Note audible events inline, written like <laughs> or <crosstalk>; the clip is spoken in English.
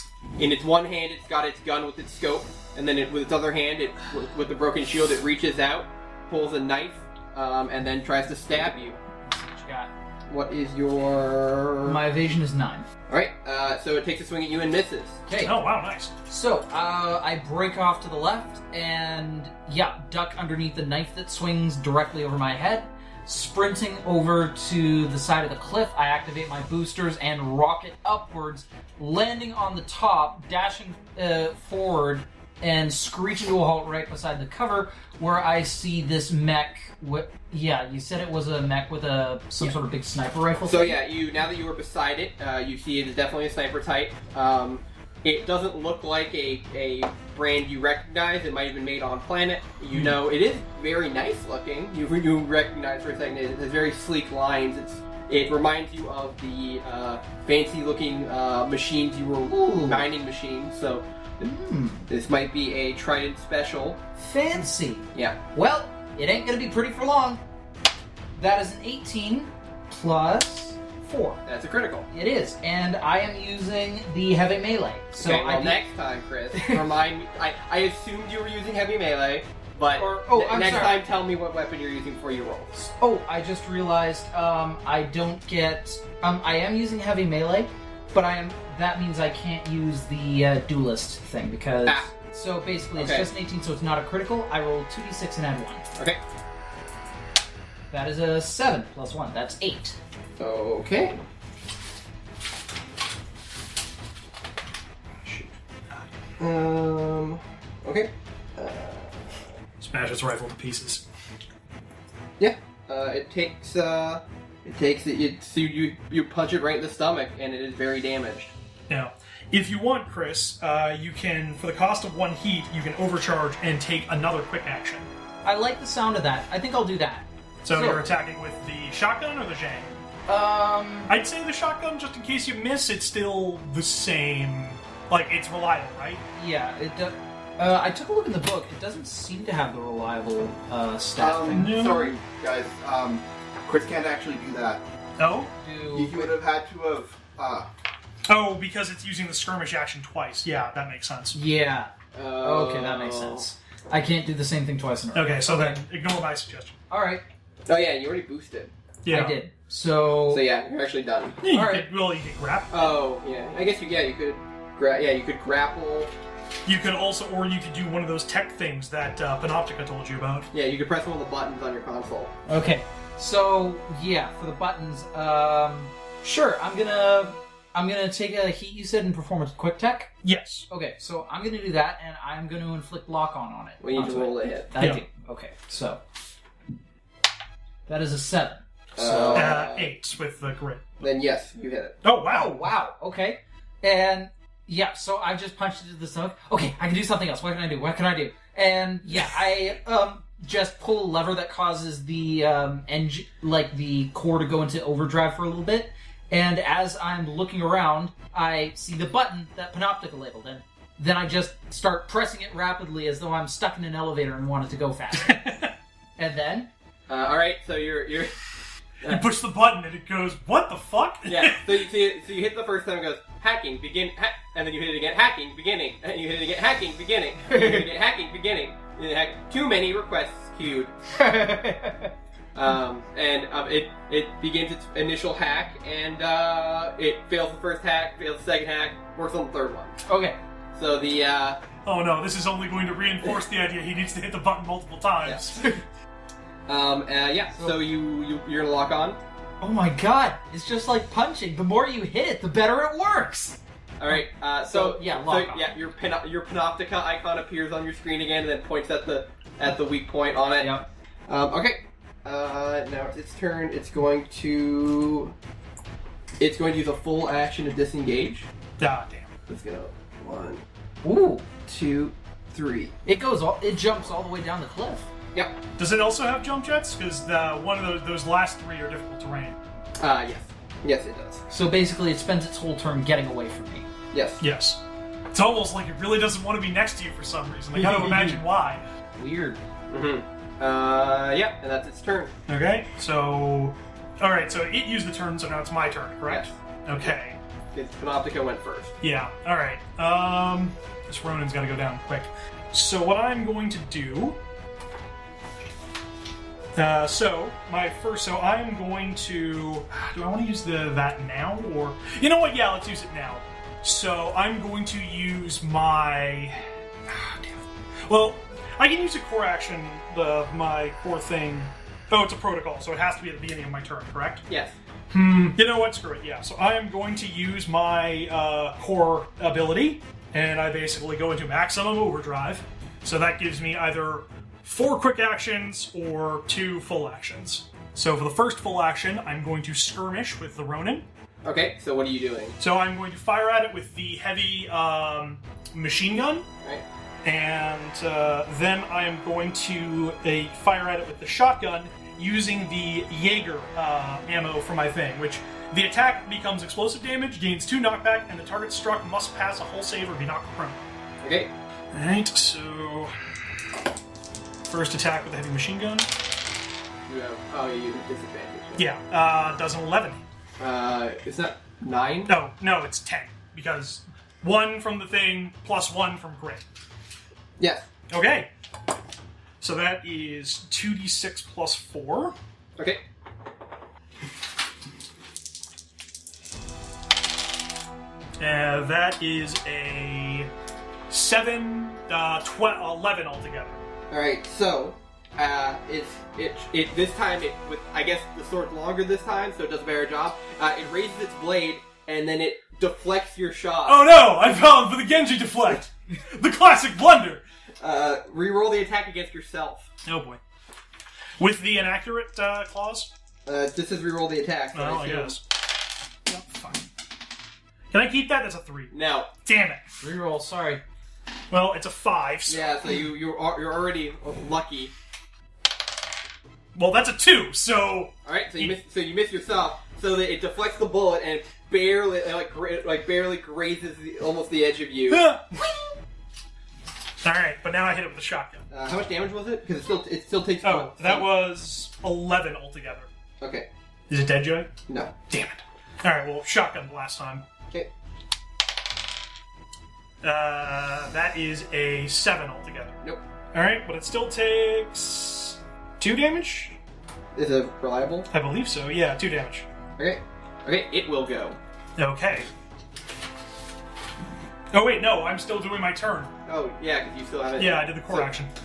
in its one hand it's got its gun with its scope, and then it, with its other hand it with, with the broken shield it reaches out, pulls a knife, um, and then tries to stab you. What you got? What is your? My evasion is nine. All right, uh, so it takes a swing at you and misses. Okay. Oh wow, nice. So uh, I break off to the left and yeah, duck underneath the knife that swings directly over my head. Sprinting over to the side of the cliff, I activate my boosters and rocket upwards, landing on the top, dashing uh, forward, and screeching to a halt right beside the cover, where I see this mech. With, yeah, you said it was a mech with a some sort of big sniper rifle. So thing? yeah, you now that you were beside it, uh, you see it is definitely a sniper type. Um, it doesn't look like a, a brand you recognize. It might have been made on planet. Hmm. You know, it is very nice looking. You, you recognize for a second it has very sleek lines. It's it reminds you of the uh, fancy looking uh, machines you were Ooh. mining machines. So Hmm, this might be a Trident special. fancy. Yeah. Well, it ain't gonna be pretty for long. That is an 18 plus 4. That's a critical. It is, and I am using the heavy melee. So okay, I well, do- next time, Chris, remind me. I, I assumed you were using heavy melee, but Or- oh, ne- I'm next sorry. time tell me what weapon you're using before you roll. Oh, I just realized um, I don't get. Um, I am using heavy melee, but I am. That means I can't use the uh, duelist thing because. Ah. So basically, it's Okay. just an 18, so it's not a critical. I roll 2d6 and add 1. Okay. That is a 7 plus 1. That's 8. Okay. Um. Okay. Smash his rifle to pieces. Yeah. Uh, it takes. Uh, it takes it. You, so you you punch it right in the stomach, and it is very damaged. Now, if you want, Chris, uh, you can for the cost of one heat, you can overcharge and take another quick action. I like the sound of that. I think I'll do that. So, So- you're attacking with the shotgun or the Zhang? Um. I'd say the shotgun, just in case you miss, it's still the same. Like it's reliable, right? Yeah, it does. Uh, I took a look in the book. It doesn't seem to have the reliable uh, stat Um, thing. No. Sorry, guys. Um, Chris can't actually do that. No. He Do would have had to have. Uh, Oh, because it's using the skirmish action twice. Yeah, that makes sense. yeah. Uh, Okay, that makes Oh. sense. I can't do the same thing twice in a row. Okay, so then ignore my suggestion. All right, Oh yeah, you already boosted. Yeah. I did. So, So yeah, you're actually done. Yeah, you All could, well, you could grapple. Oh yeah, I guess you yeah you could. Gra- yeah, you could grapple. You could also, or you could do one of those tech things that uh, Panoptica told you about. Yeah, you could press one of the buttons on your console. okay. So yeah, for the buttons, um, sure. I'm gonna. I'm gonna take a heat you said and perform a quick tech. Yes. Okay, so I'm gonna do that, and I'm gonna inflict lock on on it. We need to Onto it. roll a hit. I Yeah. do. Okay, so that is a seven. So Uh, Uh, eight with the grit. Then yes, you hit it. Oh Oh wow! wow. Okay. And yeah, so I just punched into the stomach. Okay, I can do something else. What can I do? What can I do? And yeah, I um just pull a lever that causes the um engine like the core to go into overdrive for a little bit. And as I'm looking around, I see the button that Panoptica labeled in. Then I just start pressing it rapidly as though I'm stuck in an elevator and want it to go faster. and then Uh, all right, so you're you're <laughs> You push the button and it goes. What the fuck? yeah. So you, so you so you hit the first time it goes hacking begin, ha-, and then you hit it again hacking beginning, and you hit it again hacking beginning, <laughs> and you hit it again, hacking beginning. You hack too many requests queued. Um, and um, it it begins its initial hack, and uh, it fails the first hack, fails the second hack, works on the third one. <laughs> Okay. So the uh, <laughs> Oh no! This is only going to reinforce the idea he needs to hit the button multiple times. <laughs> um, uh, yeah, so you, you you're gonna lock on. Oh my god, it's just like punching. The more you hit it, the better it works. All right. Uh, so, So, Oh, yeah, so, lock on. yeah, your pano- your panoptica icon appears on your screen again, and then points at the at the weak point on it. Yep. Um, okay. Uh, now it's its turn. It's going to it's going to use a full action to disengage. Ah damn! Let's go. One, Ooh, two, three. it goes all. It jumps all the way down the cliff. Yep. Does it also have jump jets? Because one of those, those last three are difficult terrain. Uh, yes. Yes, it does. So basically, it spends its whole turn getting away from me. Yes. Yes. It's almost like it really doesn't want to be next to you for some reason. I <laughs> gotta imagine why. Weird. Mm-hmm. Uh, yep. And that's its turn. Okay. So, all right. So it used the turn, so now it's my turn, correct? Okay. Yes. 'Cause Panoptica went first. Yeah. All right. Um, this Ronin's got to go down quick. So what I'm going to do. Uh, so my first. So I'm going to. Do I want to use the that now or? You know what? Yeah, let's use it now. So I'm going to use my. ah, damn it. Well, I can use a core action. The my core thing. Oh, it's a protocol, so it has to be at the beginning of my turn, correct? Yes. Hmm. You know what? Screw it. Yeah. So I am going to use my uh, core ability, and I basically go into maximum overdrive. So that gives me either four quick actions or two full actions. So for the first full action, I'm going to skirmish with the Ronin. Okay. So what are you doing? So I'm going to fire at it with the heavy um, machine gun, All right. and uh, then I am going to uh, fire at it with the shotgun using the Jaeger uh, ammo for my thing, which the attack becomes explosive damage, gains two knockback, and the target struck must pass a hull save or be knocked prone. Okay. Alright, so. First attack with the heavy machine gun. You have. Oh, you have disadvantage. Yeah, uh, does an 11. Uh, it's not nine. No, no, it's 10, because one from the thing plus one from grit. Yes. Okay. So that is 2d6 plus 4. Okay. Uh, that is a 7, uh, tw- 11 altogether. All right. So, uh, it's it it this time it with I guess the sword's longer this time, so it does a better job. Uh, it raises its blade and then it deflects your shot. Oh no, I fell for the Genji deflect! the classic blunder! Uh, reroll the attack against yourself. Oh boy. With the inaccurate uh, clause? Uh, this is reroll the attack. so I Oh, assume- yes. Yep, fine. Can I keep that? That's a 3. No. Damn it. Reroll. Sorry. Well, it's a 5. so- Yeah. So you you are you're already lucky. Well, that's a 2, so. All right. So you Mm. miss so you miss yourself. So that it deflects the bullet and it barely it like gra- it, like barely grazes the, almost the edge of <laughs> you. Uh, Alright, but now I hit it with a shotgun. Uh, how much damage was it? Because it still it still takes. Oh, that so- was 11 altogether. Okay. Is it dead, Joey? No. Damn it. Alright, well, shotgun last time. Okay. Uh, that is a 7 altogether. Nope. Alright, but it still takes. 2 damage? Is it reliable? I believe so, yeah, 2 damage. Okay. Okay, it will go. Okay. Oh, wait, no, I'm still doing my turn. Oh, yeah, because you still have it. Yeah, I did the core so, action.